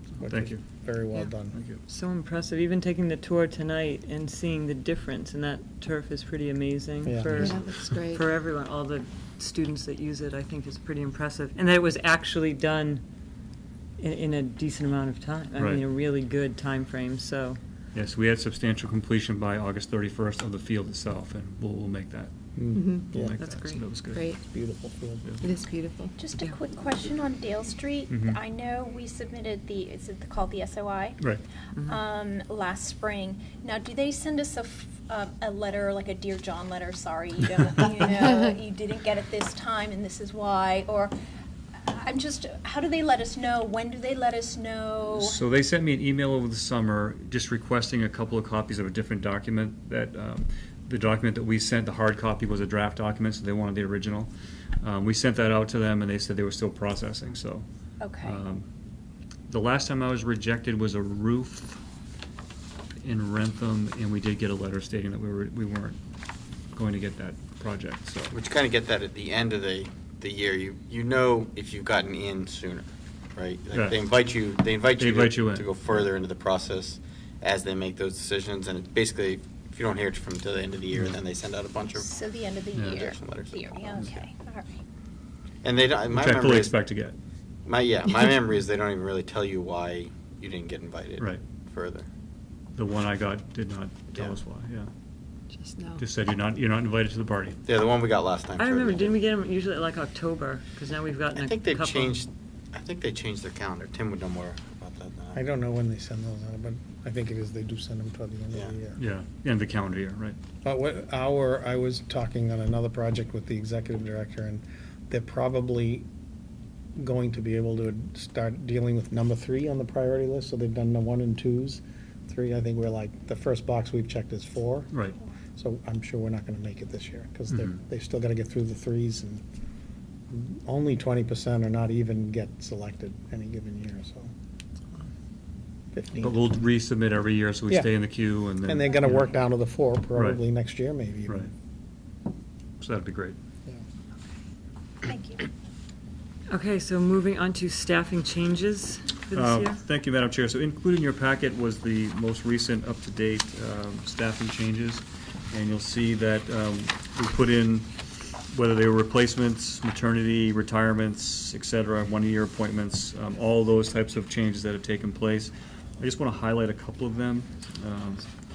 which Thank was you. Very well Yeah. done. Thank you. So impressive, even taking the tour tonight and seeing the difference in that turf is pretty amazing Yeah. for, Yeah, that's great. for everyone, all the students that use it, I think is pretty impressive. And that it was actually done in, in a decent amount of time, I Right. mean, a really good time frame. so. Yes, we had substantial completion by August 31st of the field itself, and we'll, we'll make that. Mhm. We'll Mm-hmm. Yeah, make That's that. So great. that was good. Great. Beautiful field. Yeah. It is beautiful. Just a Yeah. quick question on Dale Street. Mhm. I know we submitted the, is it called the SOI? Right. Mhm. Um, last spring. Now, do they send us a, f- a- a letter, like a Dear John letter, sorry, you don't, you know, you didn't get it this time and this is why? Or, I'm just, how do they let us know? When do they let us know? So they sent me an email over the summer, just requesting a couple of copies of a different document that, um, the document that we sent, the hard copy was a draft document, so they wanted the original. Um, We sent that out to them, and they said they were still processing, so. Okay. um, The last time I was rejected was a roof in Rentham, and we did get a letter stating that we were, we weren't going to get that project, so. But you kind of get that at the end of the, the year. You, you know if you've gotten in sooner, right? Yeah. Like they invite you, they invite They you invite you to in. to go further into the process as they make those decisions. And it's basically, if you don't hear it from till the end of the year, Yeah. then they send out a bunch of, So the end of the Yeah. year. Rejection letters. Year, yeah, okay, all right. and they don't, my Which I fully memory is. expect to get. My, yeah, my memory is they don't even really tell you why you didn't get invited. Right. Further. The one I got did not tell Yeah. us why, yeah. Just now. Just said you're not, you're not invited to the party. Yeah, the one we got last time. I sure remember, didn't didn't. we get them usually like October, because now we've gotten a I couple. think they've changed, I think they changed their calendar. Tim would know more about that than I. I don't know when they send those out, but I think it is, they do send them toward the end Yeah. of the year. Yeah, end of the calendar year, right. But what hour, I was talking on another project with the executive director, and they're probably going to be able to start dealing with number three on the priority list, so they've done the one and twos. Three, I think we're like, the first box we've checked is four. Right. So I'm sure we're not gonna make it this year, because they're, Mhm. they've still gotta get through the threes, and only twenty percent or not even get selected any given year, so. Fifteen. But we'll resubmit every year, so we Yeah. stay in the queue and then. And they're gonna work down to the four probably Right. next year, maybe. even. Right. So that'd be great. Yeah. Thank you. Okay, so moving on to staffing changes for this Uh, year. Thank you, Madam Chair. So included in your packet was the most recent up-to-date um, staffing changes. And you'll see that um, we put in whether they were replacements, maternity, retirements, et cetera, one-year appointments, um, all those types of changes that have taken place. I just want to highlight a couple of them. Um,